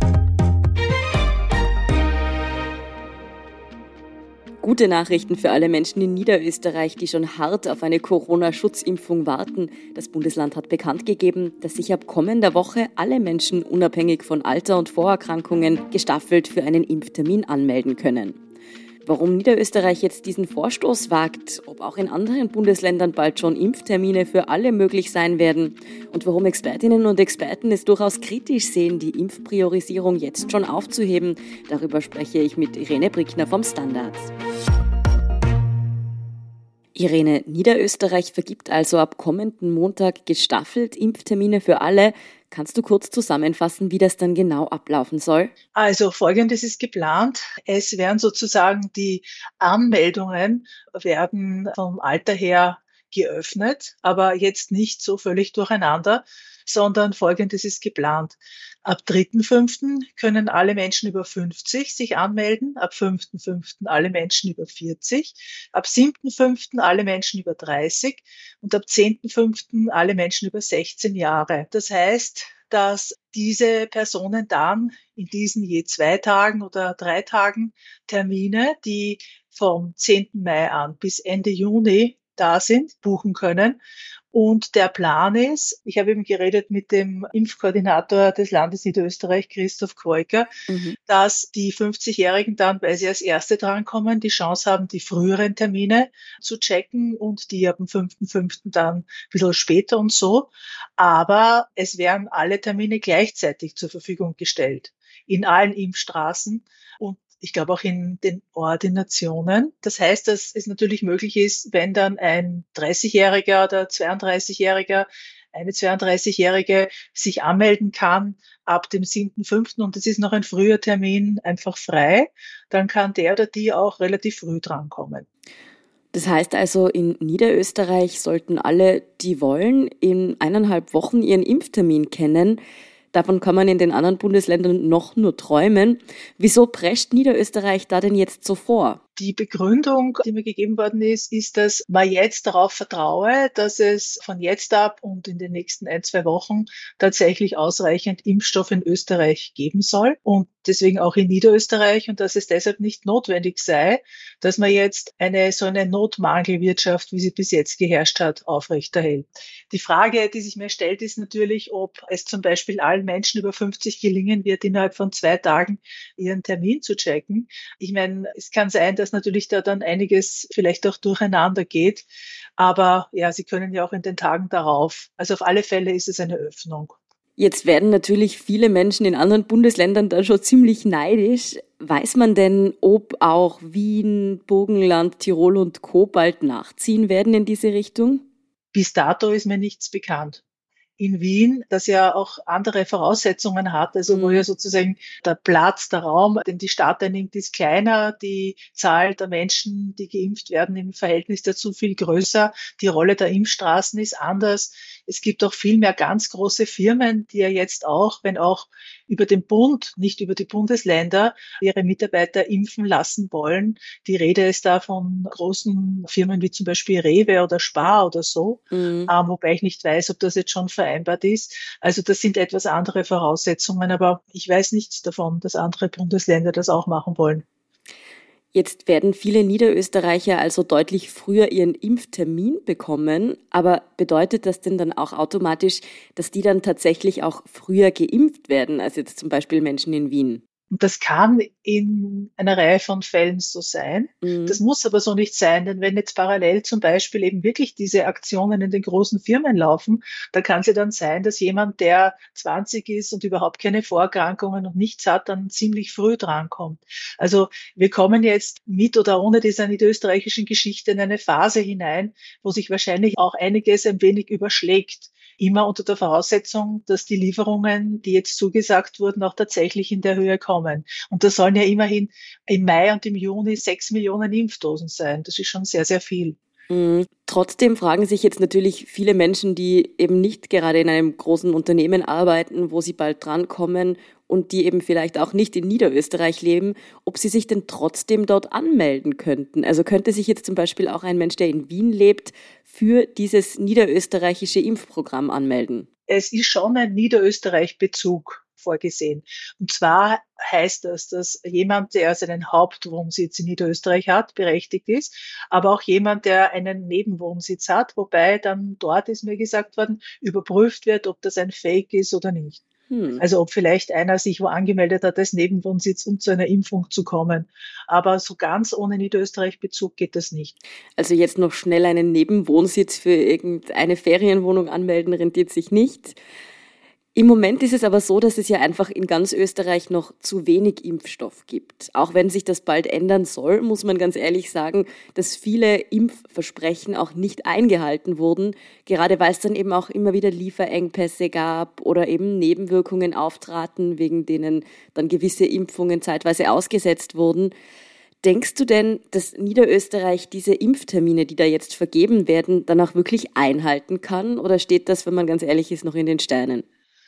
Gute Nachrichten für alle Menschen in Niederösterreich, die schon hart auf eine Corona-Schutzimpfung warten. Das Bundesland hat bekannt gegeben, dass sich ab kommender Woche alle Menschen unabhängig von Alter und Vorerkrankungen gestaffelt für einen Impftermin anmelden können. Warum Niederösterreich jetzt diesen Vorstoß wagt, ob auch in anderen Bundesländern bald schon Impftermine für alle möglich sein werden und warum Expertinnen und Experten es durchaus kritisch sehen, die Impfpriorisierung jetzt schon aufzuheben, darüber spreche ich mit Irene Brickner vom Standard. Irene, Niederösterreich vergibt also ab kommenden Montag gestaffelt Impftermine für alle. Kannst du kurz zusammenfassen, wie das dann genau ablaufen soll? Also folgendes ist geplant. Es werden sozusagen die Anmeldungen werden vom Alter her geöffnet, aber jetzt nicht so völlig durcheinander, sondern folgendes ist geplant. Ab 3.5. können alle Menschen über 50 sich anmelden, ab 5.5. alle Menschen über 40, ab 7.5. alle Menschen über 30 und ab 10.5. alle Menschen über 16 Jahre. Das heißt, dass diese Personen dann in diesen je zwei Tagen oder drei Tagen Termine, die vom 10. Mai an bis Ende Juni da sind, buchen können. Und der Plan ist, ich habe eben geredet mit dem Impfkoordinator des Landes Niederösterreich, Christoph Kreuker, mhm. dass die 50-Jährigen dann, weil sie als Erste drankommen, die Chance haben, die früheren Termine zu checken und die ab dem 5.5. dann ein bisschen später und so. Aber es werden alle Termine gleichzeitig zur Verfügung gestellt in allen Impfstraßen. Und ich glaube auch in den Ordinationen. Das heißt, dass es natürlich möglich ist, wenn dann ein 30-Jähriger oder 32-Jähriger, eine 32-Jährige sich anmelden kann ab dem 7.5. und es ist noch ein früher Termin einfach frei, dann kann der oder die auch relativ früh drankommen. Das heißt also, in Niederösterreich sollten alle, die wollen, in eineinhalb Wochen ihren Impftermin kennen. Davon kann man in den anderen Bundesländern noch nur träumen. Wieso prescht Niederösterreich da denn jetzt so vor? Die Begründung, die mir gegeben worden ist, ist, dass man jetzt darauf vertraue, dass es von jetzt ab und in den nächsten ein, zwei Wochen tatsächlich ausreichend Impfstoff in Österreich geben soll und deswegen auch in Niederösterreich und dass es deshalb nicht notwendig sei, dass man jetzt eine so eine Notmangelwirtschaft, wie sie bis jetzt geherrscht hat, aufrechterhält. Die Frage, die sich mir stellt, ist natürlich, ob es zum Beispiel allen Menschen über 50 gelingen wird, innerhalb von zwei Tagen ihren Termin zu checken. Ich meine, es kann sein, dass natürlich da dann einiges vielleicht auch durcheinander geht. Aber ja, sie können ja auch in den Tagen darauf. Also auf alle Fälle ist es eine Öffnung. Jetzt werden natürlich viele Menschen in anderen Bundesländern da schon ziemlich neidisch. Weiß man denn, ob auch Wien, Burgenland, Tirol und Co. bald nachziehen werden in diese Richtung? Bis dato ist mir nichts bekannt in Wien, das ja auch andere Voraussetzungen hat, also wo mhm. ja sozusagen der Platz, der Raum, den die Stadt einnimmt, ist kleiner, die Zahl der Menschen, die geimpft werden im Verhältnis dazu viel größer, die Rolle der Impfstraßen ist anders. Es gibt auch viel mehr ganz große Firmen, die ja jetzt auch, wenn auch über den Bund, nicht über die Bundesländer, ihre Mitarbeiter impfen lassen wollen. Die Rede ist da von großen Firmen wie zum Beispiel Rewe oder Spar oder so, mhm. ähm, wobei ich nicht weiß, ob das jetzt schon vereinbart ist. Also das sind etwas andere Voraussetzungen, aber ich weiß nichts davon, dass andere Bundesländer das auch machen wollen. Jetzt werden viele Niederösterreicher also deutlich früher ihren Impftermin bekommen. Aber bedeutet das denn dann auch automatisch, dass die dann tatsächlich auch früher geimpft werden als jetzt zum Beispiel Menschen in Wien? Und das kann in einer Reihe von Fällen so sein. Mhm. Das muss aber so nicht sein, denn wenn jetzt parallel zum Beispiel eben wirklich diese Aktionen in den großen Firmen laufen, da kann es ja dann sein, dass jemand, der 20 ist und überhaupt keine Vorerkrankungen und nichts hat, dann ziemlich früh drankommt. Also wir kommen jetzt mit oder ohne dieser niederösterreichischen Geschichte in eine Phase hinein, wo sich wahrscheinlich auch einiges ein wenig überschlägt immer unter der Voraussetzung, dass die Lieferungen, die jetzt zugesagt wurden, auch tatsächlich in der Höhe kommen. Und das sollen ja immerhin im Mai und im Juni sechs Millionen Impfdosen sein. Das ist schon sehr, sehr viel. Mhm. Trotzdem fragen sich jetzt natürlich viele Menschen, die eben nicht gerade in einem großen Unternehmen arbeiten, wo sie bald drankommen, und die eben vielleicht auch nicht in Niederösterreich leben, ob sie sich denn trotzdem dort anmelden könnten. Also könnte sich jetzt zum Beispiel auch ein Mensch, der in Wien lebt, für dieses niederösterreichische Impfprogramm anmelden? Es ist schon ein Niederösterreich-Bezug vorgesehen. Und zwar heißt das, dass jemand, der seinen Hauptwohnsitz in Niederösterreich hat, berechtigt ist, aber auch jemand, der einen Nebenwohnsitz hat, wobei dann dort ist mir gesagt worden, überprüft wird, ob das ein Fake ist oder nicht. Hm. Also ob vielleicht einer sich wo angemeldet hat als Nebenwohnsitz, um zu einer Impfung zu kommen. Aber so ganz ohne Niederösterreich-Bezug geht das nicht. Also jetzt noch schnell einen Nebenwohnsitz für irgendeine Ferienwohnung anmelden, rentiert sich nicht. Im Moment ist es aber so, dass es ja einfach in ganz Österreich noch zu wenig Impfstoff gibt. Auch wenn sich das bald ändern soll, muss man ganz ehrlich sagen, dass viele Impfversprechen auch nicht eingehalten wurden, gerade weil es dann eben auch immer wieder Lieferengpässe gab oder eben Nebenwirkungen auftraten, wegen denen dann gewisse Impfungen zeitweise ausgesetzt wurden. Denkst du denn, dass Niederösterreich diese Impftermine, die da jetzt vergeben werden, dann auch wirklich einhalten kann? Oder steht das, wenn man ganz ehrlich ist, noch in den Steinen?